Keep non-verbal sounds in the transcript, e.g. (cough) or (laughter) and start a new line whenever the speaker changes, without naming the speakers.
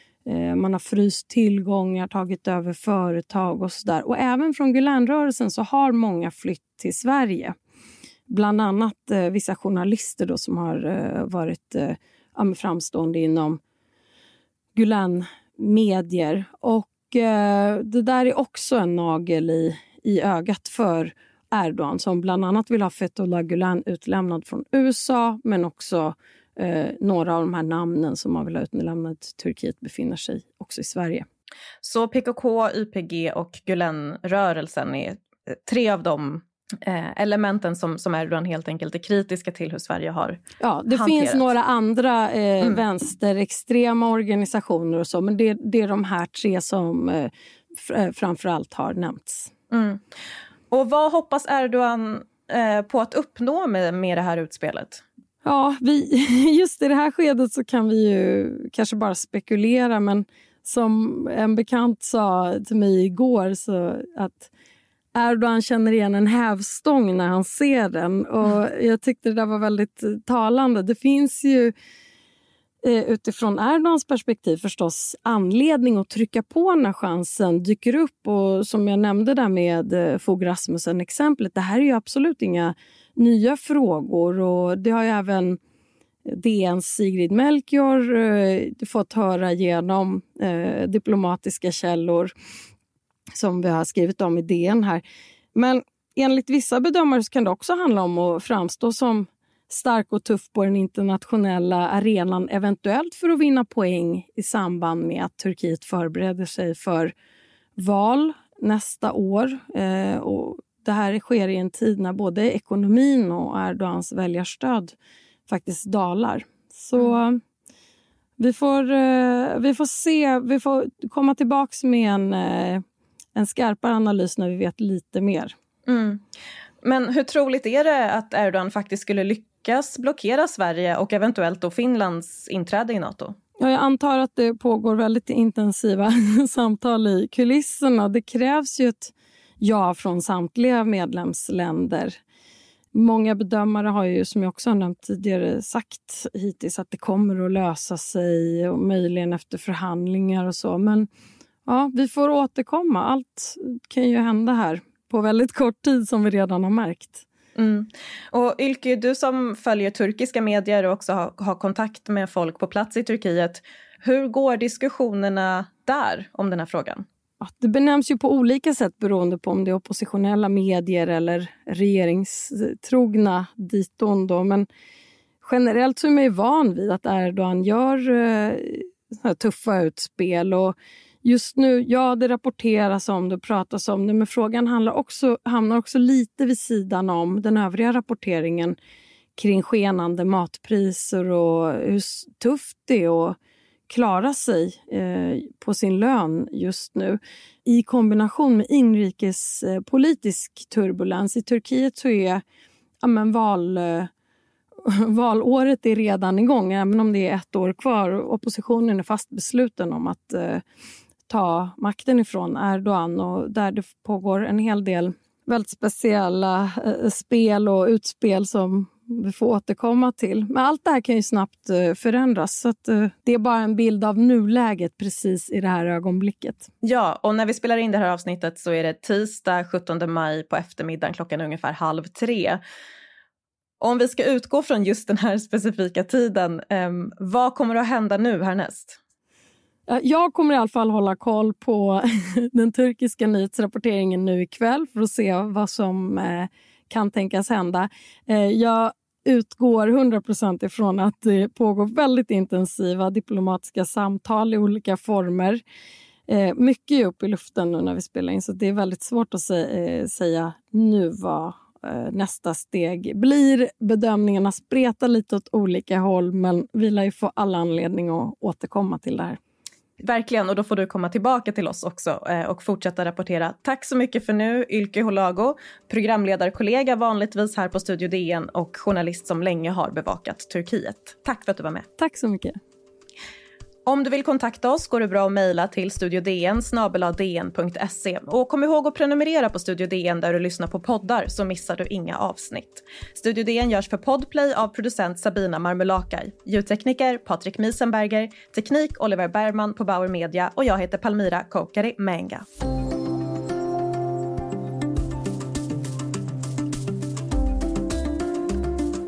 eh, man har fryst tillgångar, tagit över företag och så där. Och även från Gülenrörelsen så har många flytt till Sverige bland annat eh, vissa journalister då, som har eh, varit eh, framstående inom Gulen-medier. Och eh, det där är också en nagel i, i ögat för Erdogan som bland annat vill ha Fethullah Gulen utlämnad från USA men också eh, några av de här namnen som man vill ha utlämnade till Turkiet befinner sig också i Sverige.
Så PKK, YPG och Gülenrörelsen är eh, tre av de eh, elementen som, som Erdogan helt enkelt är kritiska till hur Sverige har
Ja, det
hanterat.
finns några andra eh, mm. vänsterextrema organisationer och så men det, det är de här tre som eh, eh framförallt har nämnts.
Mm. Och vad hoppas Erdogan eh, på att uppnå med, med det här utspelet?
Ja, vi, (laughs) just i det här skedet så kan vi ju kanske bara spekulera men som en bekant sa till mig igår så att Erdogan känner igen en hävstång när han ser den. Och Jag tyckte det där var väldigt eh, talande. Det finns ju eh, utifrån Erdogans perspektiv förstås anledning att trycka på när chansen dyker upp. Och Som jag nämnde där med eh, Fogh Rasmussen-exemplet, det här är ju absolut inga nya frågor. och Det har ju även DNs Sigrid Melchior eh, fått höra genom eh, diplomatiska källor som vi har skrivit om i DN här. Men enligt vissa bedömare kan det också handla om att framstå som stark och tuff på den internationella arenan eventuellt för att vinna poäng i samband med att Turkiet förbereder sig för val nästa år. Eh, och det här sker i en tid när både ekonomin och Erdogans väljarstöd faktiskt dalar. Så mm. vi, får, eh, vi får se. Vi får komma tillbaka med en, eh, en skarpare analys när vi vet lite mer.
Mm. Men hur troligt är det att Erdogan faktiskt skulle lyckas blockera Sverige och eventuellt då Finlands inträde i Nato?
Ja, jag antar att det pågår väldigt intensiva (laughs) samtal i kulisserna. Det krävs ju ett ja från samtliga medlemsländer. Många bedömare har ju, som jag också har nämnt tidigare, sagt hittills att det kommer att lösa sig och möjligen efter förhandlingar och så. Men ja, vi får återkomma. Allt kan ju hända här på väldigt kort tid som vi redan har märkt.
Mm. Och Ylke, du som följer turkiska medier och också har, har, kontakt med folk på plats i Turkiet. Hur går diskussionerna där om den här frågan?
det benämns ju på olika sätt beroende på om det är oppositionella medier eller regeringstrogna diton. Då. Men generellt så är man ju van vid att Erdogan gör eh, tuffa utspel. Och just nu, ja, det rapporteras om det och pratas om det men frågan handlar också, hamnar också lite vid sidan om den övriga rapporteringen kring skenande matpriser och hur tufft det är att klara sig eh, på sin lön just nu i kombination med inrikespolitisk turbulens. I Turkiet så är ja, men val, eh, (laughs) valåret är redan igång, även om det är ett år kvar. Oppositionen är fast besluten om att eh, ta makten ifrån Erdogan och där det pågår en hel del väldigt speciella eh, spel och utspel som vi får återkomma till. Men allt det här kan ju snabbt eh, förändras. Så att, eh, det är bara en bild av nuläget precis i det här ögonblicket.
Ja, och när vi spelar in det här avsnittet så är det tisdag 17 maj på eftermiddagen klockan ungefär halv tre. Om vi ska utgå från just den här specifika tiden, ehm, vad kommer att hända nu härnäst?
Eh, jag kommer i alla fall hålla koll på (laughs) den turkiska nyhetsrapporteringen nu ikväll för att se vad som eh, kan tänkas hända. Eh, jag utgår 100 ifrån att det pågår väldigt intensiva diplomatiska samtal i olika former. Mycket är upp i luften nu när vi spelar in så det är väldigt svårt att säga nu vad nästa steg blir. Bedömningarna spretar lite åt olika håll men vi lär ju få alla anledning att återkomma till det här.
Verkligen, och då får du komma tillbaka till oss också eh, och fortsätta rapportera. Tack så mycket för nu, Ylke Holago, programledarkollega vanligtvis här på Studio DN och journalist som länge har bevakat Turkiet. Tack för att du var med.
Tack så mycket.
Om du vill kontakta oss går det bra att mejla till studiodn dn.se. Och kom ihåg att prenumerera på Studio DN där du lyssnar på poddar så missar du inga avsnitt. Studio DN görs för Podplay av producent Sabina Marmulakai. Ljudtekniker Patrik Miesenberger, teknik Oliver Bergman på Bauer Media och jag heter Palmira Kokari Menga.